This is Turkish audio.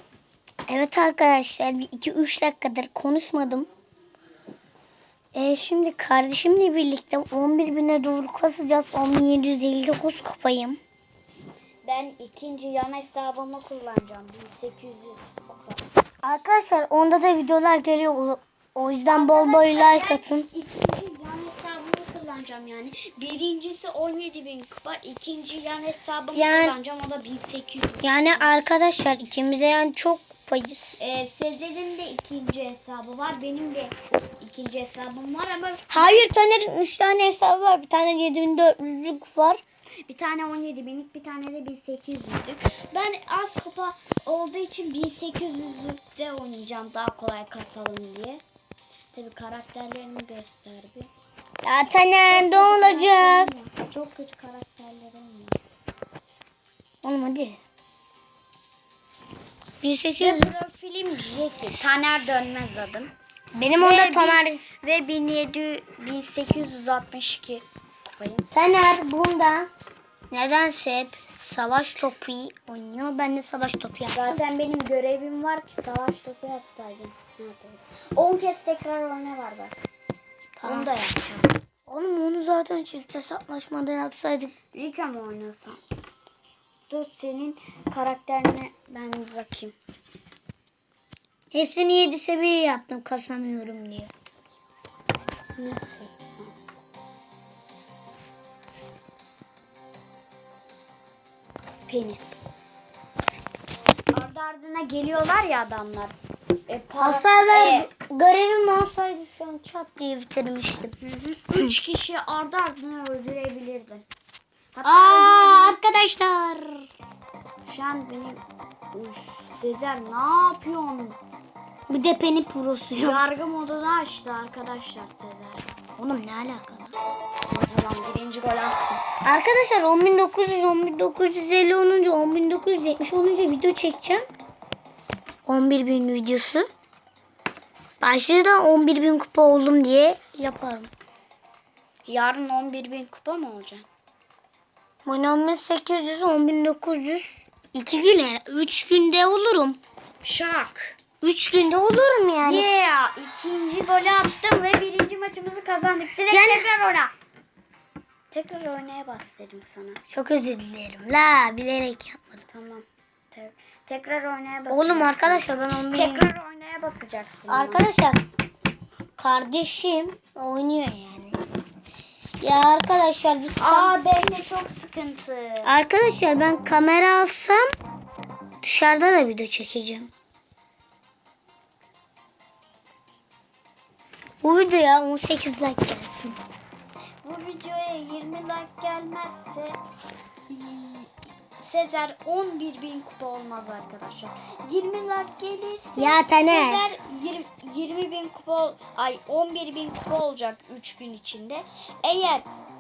Evet arkadaşlar bir 2-3 dakikadır konuşmadım. Ee, şimdi kardeşimle birlikte 11 bine doğru kasacağız. 10759 kupayım. Ben ikinci yan hesabımı kullanacağım. 1800 kupa. Arkadaşlar onda da videolar geliyor. O- yüzden bol bol like atın. İkinci kullanacağım yani. Birincisi 17.000 kupa. ikinci yan hesabımı Yani- kullanacağım. O da 1800. Yani arkadaşlar ikimize yani çok kupayız. Ee, Sezer'in de ikinci hesabı var. Benim de ikinci hesabım var ama Hayır Taner'in 3 tane hesabı var. Bir tane 7400'lük var. bir tane 17 binlik bir tane de 1800'lük. Ben az kupa olduğu için 1800'lükte oynayacağım daha kolay kasalım diye. Tabi karakterlerini göster bir. Ya Taner ne olacak? Çok kötü karakterler olmuyor. Oğlum hadi. Ve 1800 profilim Jackie. Taner Dönmez adım. Benim onda Ve Taner. bin- Ve 1700, 1862 kupayım. Taner bunda nedense hep savaş topu oynuyor. Ben de savaş topu yaptım. Zaten benim görevim var ki savaş topu yapsaydım. Evet, evet. 10 kez tekrar oyna var bak. Tamam. Onu da yapacağım. Oğlum onu zaten çift hesaplaşmada yapsaydık. Rika mı oynasam? Dur senin karakterine ben bir bakayım. Hepsini 7 seviye yaptım kasamıyorum diye. Ne seçsem? Penny. Ardı ardına geliyorlar ya adamlar. E, para- Hasar ver. E, Görevim olsaydı şu an çat diye bitirmiştim. Üç kişi ardı ardına öldürebilirdin. Hatta Aa arkadaşlar. Şu an benim... Üf, Sezer ne yapıyorsun? Bu depenin prosuyum. Yargı modunu açtı arkadaşlar Sezer. Oğlum ne alakalı? Tamam birinci gol attım. Arkadaşlar 10900, 10950 olunca, 10970 olunca video çekeceğim. 11000 videosu. Başlığı da 11000 kupa oldum diye yaparım. Yarın 11 bin kupa mı olacak? Ben 10800, 10900. 2 güne, 3 günde olurum. Şak. 3 günde olurum yani. Yeah. ikinci golü attım ve birinci maçımızı kazandık. Direkt Can- tekrar oyna. Tekrar oynaya bas dedim sana. Çok özür dilerim. La bilerek yapmadım. Tamam. Te- tekrar oynaya basacaksın. Oğlum arkadaşlar ben 11000 Tekrar oynaya basacaksın. Arkadaşlar kardeşim oynuyor yani. Ya arkadaşlar biz Aa benim çok sıkıntı. Arkadaşlar ben kamera alsam dışarıda da video çekeceğim. Bu videoya 18 like gelsin. Bu videoya 20 like gelmezse Sezer 11 bin kupa olmaz arkadaşlar. 20 like gelirse Ya Taner. Sezer 20, 20 bin kupa ay 11 bin kupa olacak 3 gün içinde. Eğer